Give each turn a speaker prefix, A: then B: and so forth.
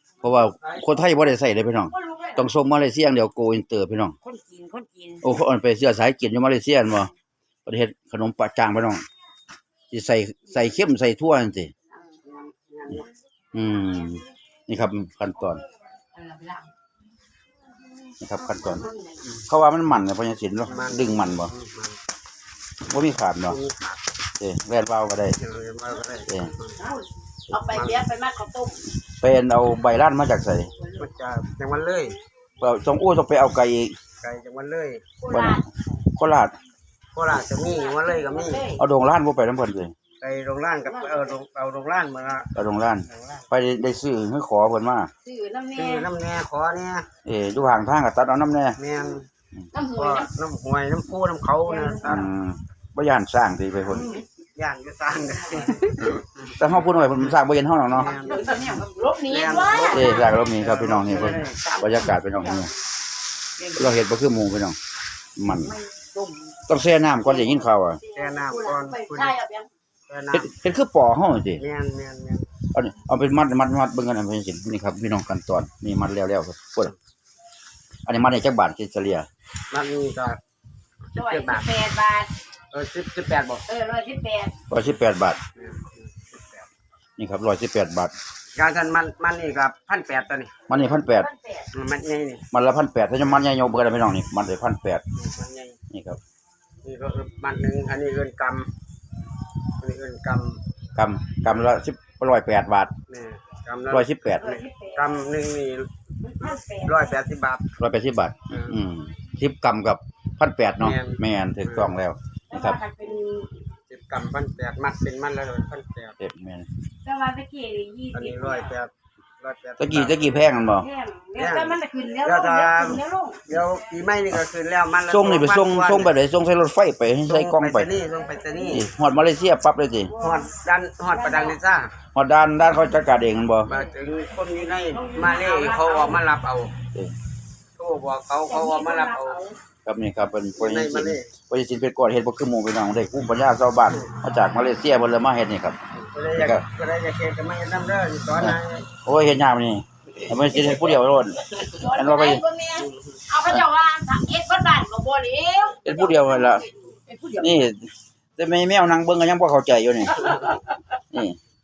A: เพราะว่าคนไทยบ่ได้ใช้เลยพี่น้องต้องส่งมาเลเซียอย่างเดียวโกอินเตอร์พี่น้อง
B: คนกินคนกิน
A: โอ้เขาเอาไปเสื้อสายกินอยู่มาเลเซียนั่นบ่ประเทศขนมปะจางพี่น้องสิใส่ใส่เข้มใส่ทั่วจังซี่อืม นี่ครับขั้นตอนนี่ครับขั้นตอน เขาว่ามันมันนะพญาศิลป์เนาะดึงมันบ่บ่มีขาดบ่เอ้แล่นเปล่าก็ได้เอ้
B: เอาไปเบี้ยไปมัดข้าวต้ม
A: เป็นเอาใบล้านมาจากไส
C: มันจะจังหวัดเลย
A: เอาต้องอู้ต้องไปเอาไก่อีก
C: ไกลจังหวัดเลย
A: บ่นะโคราช
C: โคราชจะมีจังหวัดเลยก็มี
A: เอาดงล้านบ่ไปนำเพิ่นเลย
C: ไปโรงร้านกับเออโรงเอาโรงร้านมาละ
A: เอาดงล้าน
C: โรงร้าน
A: ไปได้ซื้อให้ขอเพิ่นมา
B: ซื้อน้ำแน่
C: ซื้อน้ำแหน่ขอเนี่ย
A: เอ้อยู่ห่างทางก็ตัดเอาน้ำแน่
C: แม่น
B: น้ำห
C: ก็
B: วยน้
C: น้ำหวยน้ำปูน้ำเขาเนี่ย
A: อืมบ่ย่านสร้างติไปพุ่น
C: ย่างอยู่สร้างกัน
A: แต่เฮาพูดหน่อยเพิ่นสร้างบ่เห็นเฮาหรอกเนาะำ
B: รบหนี้ไว้
A: เอ้สร้างเรามีครับพี่น้องนี่เพิ่นบรรยากาศพี่น้องนี่เราเฮ็ดบ่คือหมู่พี่น้อง มัน
B: ต้ม
A: ต้องแช่น้ำก่อนจะกินข้าวอะ
C: แช่น้ำก่อนคุณ
B: ใช่เอาเบี้ย
C: แช่น้
A: เฮ็ดเฮ็ดคือปอเฮาสิำ
C: แม่นแม่นแม่น
A: เอานี่เอาเป็นมัดมัดมัดเบิ่งกันอันเพิ่นสินี่ครับพี่น้องขั้นตอนนี่มัดแล้วๆครับพุ่นอันนี้มัดได้จักบาทคิดเฉลี่ย
C: มันนี่ก็สิบ
B: ร้อย
C: เจ็
B: สิ
C: ดบาท
B: บแปดบาท
C: เออสิบสิบแปดบอก
B: เออร้อยสิบแปด
A: 118บาท นี่ครับ118บาท
C: การทันมันมันนี่กับพันแปดตัวนี้
A: มันนี่1,800
B: พันแปด
C: มันใหญ่นี่
A: มันละ1,800ถ้าจะมันใหญ่ยกเบิ่งกันพี่น้องนี่มันได้1,800
C: มันใหญ่
A: นี่ครับ
C: นี่ก็คือมันหนึ่งอันนี้เงินกำอั นนี้เงินก
A: กำกำละ10 108บาทำ
C: นี่กำละ
A: 118
B: ร้อยสิบแปด
C: กำหนึ่งนี่
B: พันแปด
C: ร้อยแปดสิบบาท
A: 180บาท
C: อืม
A: อืม10กำกับ1,800เนาะ
C: แม่น
A: แม่นถูกต้องแล้ว
B: แต่
A: นะครับ
B: ว่าถ้าเป็น
C: สิบกำพันแปดมัดเป็นมันแล้วพันแปด
A: เจ็บแม่น
B: แต่ว่าตะกี้ยี่
C: อัน
B: สิ
C: นี้
B: บ
C: ร้อยแปด ร้อยแปด
A: ตะกี้ตะกี้แพงกันบ่
B: แพงแล้วแต่มันจะขึ้นแล้วลงแล้วขึ้นแล้วลง
C: เดี๋ยวปีใหม่นี่ก็คืนแล้วมันละ
A: ส่งนี่ไปส่ง
C: พันกว่า
A: ส่งไปไหนส่งใส่รถไฟไปให้ใส่กล้องไป
C: ส่นี่ส่งไปแต่นี่
A: นี่ฮอดมาเลเซียปั๊บเลยสิ
C: หอดดันหอดประดังลิซ่า
A: ฮอดด้านด้านเขาจัดการเองมันบ่
C: มาถึงคนอยู่ในมาเล่เขาออกมารับเอา
A: เออ
C: โทรบอกเขาเขาออกมารับเอา
A: ครับนี่ครับเป็นป
C: ใน
A: ริสิ
C: มานเล
A: ปริสินเพชรกอดเฮ็ดบ่คือหมู่พี่น้องได้ภูมิปัญญาชาวบ้านมาจากมาเลเซียเพิ่นเลยมาเฮ็ดนี่ครับ
C: ก็เลยอยากก็เลยอยากเก็บกันมาเห็นน้ำได้ออยู่ตอนนั้น
A: โอ้ยเห็นยามนี่แต่มันสิให้ผู้เดียวโลนอันว่าไป
B: เอาพระเจ้าว่าเฮ็ดก้อนบานบับ่แล้ว
A: เฮ็ดผู้เดียวนั่นล่ะนี่แต่ไม่แมวนางเบิ้งก็ยังบ่เข้าใจอยู่นี่นี่